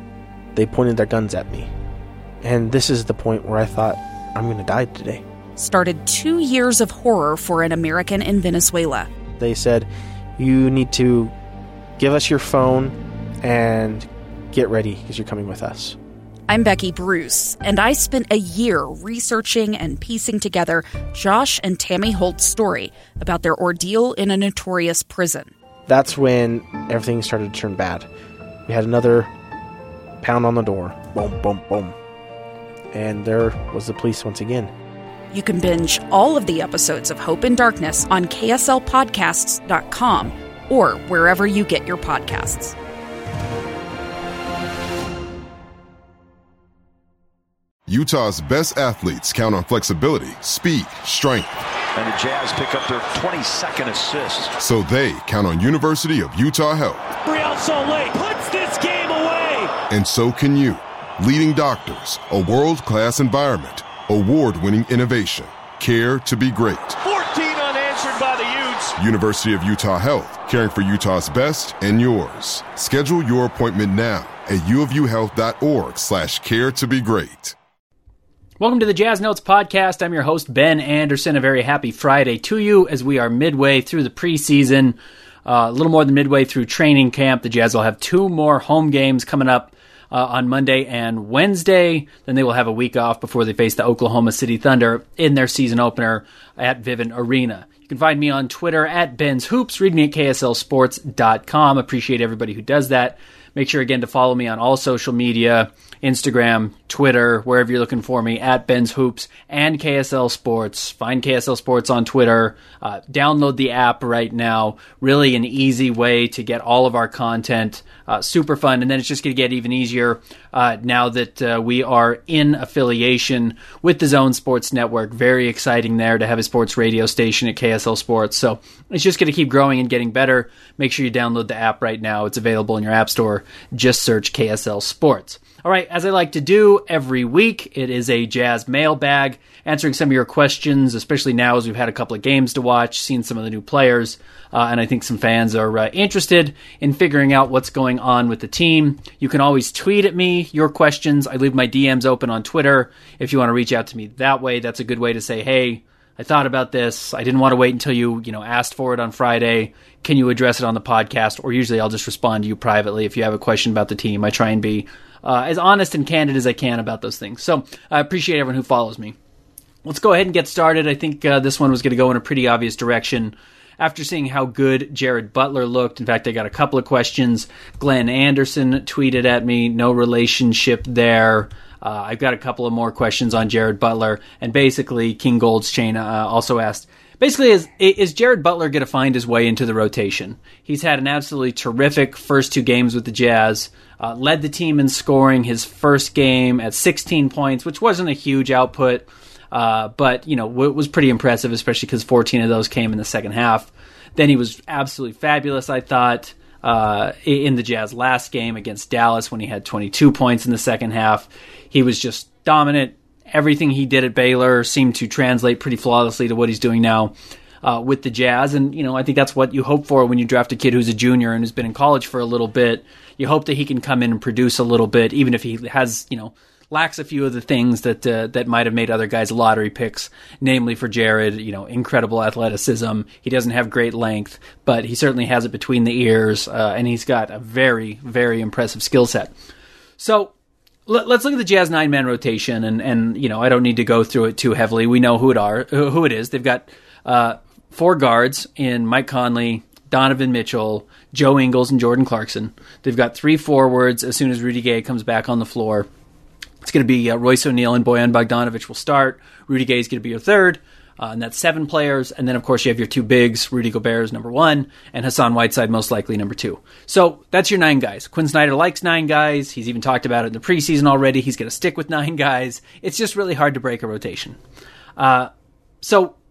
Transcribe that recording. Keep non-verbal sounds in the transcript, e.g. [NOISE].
They pointed their guns at me. And this is the point where I thought, I'm going to die today. Started two years of horror for an American in Venezuela. They said, You need to give us your phone and get ready because you're coming with us. I'm Becky Bruce, and I spent a year researching and piecing together Josh and Tammy Holt's story about their ordeal in a notorious prison. That's when everything started to turn bad. We had another pound on the door. Boom, boom, boom. And there was the police once again. You can binge all of the episodes of Hope and Darkness on KSLPodcasts.com or wherever you get your podcasts. Utah's best athletes count on flexibility, speed, strength. And the Jazz pick up their 22nd assist. So they count on University of Utah Health. Real Soleil puts this game away. And so can you. Leading doctors, a world-class environment, award-winning innovation, care to be great. 14 unanswered by the Utes. University of Utah Health, caring for Utah's best and yours. Schedule your appointment now at uofuhealth.org slash care to be great. Welcome to the Jazz Notes podcast. I'm your host, Ben Anderson. A very happy Friday to you as we are midway through the preseason, uh, a little more than midway through training camp. The Jazz will have two more home games coming up uh, on Monday and Wednesday. Then they will have a week off before they face the Oklahoma City Thunder in their season opener at Vivint Arena. You can find me on Twitter at Ben's Hoops. Read me at KSLSports.com. Appreciate everybody who does that. Make sure again to follow me on all social media Instagram, Twitter, wherever you're looking for me, at Ben's Hoops and KSL Sports. Find KSL Sports on Twitter. Uh, download the app right now. Really an easy way to get all of our content. Uh, super fun. And then it's just going to get even easier uh, now that uh, we are in affiliation with the Zone Sports Network. Very exciting there to have a sports radio station at KSL Sports. So it's just going to keep growing and getting better. Make sure you download the app right now. It's available in your app store. Just search KSL Sports. All right, as I like to do every week, it is a jazz mailbag, answering some of your questions, especially now as we've had a couple of games to watch, seen some of the new players, uh, and I think some fans are uh, interested in figuring out what's going on with the team. You can always tweet at me your questions. I leave my DMs open on Twitter if you want to reach out to me that way. That's a good way to say, hey, I thought about this. I didn't want to wait until you, you know, asked for it on Friday. Can you address it on the podcast? Or usually I'll just respond to you privately if you have a question about the team. I try and be uh, as honest and candid as I can about those things. So I appreciate everyone who follows me. Let's go ahead and get started. I think uh, this one was going to go in a pretty obvious direction. After seeing how good Jared Butler looked, in fact, I got a couple of questions. Glenn Anderson tweeted at me, no relationship there. Uh, I've got a couple of more questions on Jared Butler, and basically, King Goldschain uh, also asked, basically, is is Jared Butler going to find his way into the rotation? He's had an absolutely terrific first two games with the Jazz. Uh, led the team in scoring his first game at 16 points, which wasn't a huge output, uh, but you know w- was pretty impressive, especially because 14 of those came in the second half. Then he was absolutely fabulous. I thought uh, in the Jazz last game against Dallas when he had 22 points in the second half. He was just dominant. Everything he did at Baylor seemed to translate pretty flawlessly to what he's doing now. Uh, with the Jazz. And, you know, I think that's what you hope for when you draft a kid who's a junior and who's been in college for a little bit. You hope that he can come in and produce a little bit, even if he has, you know, lacks a few of the things that uh, that might have made other guys lottery picks. Namely, for Jared, you know, incredible athleticism. He doesn't have great length, but he certainly has it between the ears, uh, and he's got a very, very impressive skill set. So let, us look at the Jazz nine man rotation, and and you know, I don't need to go through it too heavily. We know who it are, who it is. They've got uh, four guards in Mike Conley, Donovan Mitchell, Joe Ingles, and Jordan Clarkson. They've got three forwards as soon as Rudy Gay comes back on the floor. It's going to be uh, Royce O'Neal and Bojan Bogdanovic will start. Rudy Gay is going to be your third. Uh, and that's seven players. And then, of course, you have your two bigs. Rudy Gobert is number one, and Hassan Whiteside most likely number two. So that's your nine guys. Quinn Snyder likes nine guys. He's even talked about it in the preseason already. He's going to stick with [LAUGHS] nine guys. It's just really hard to break a rotation. Uh, so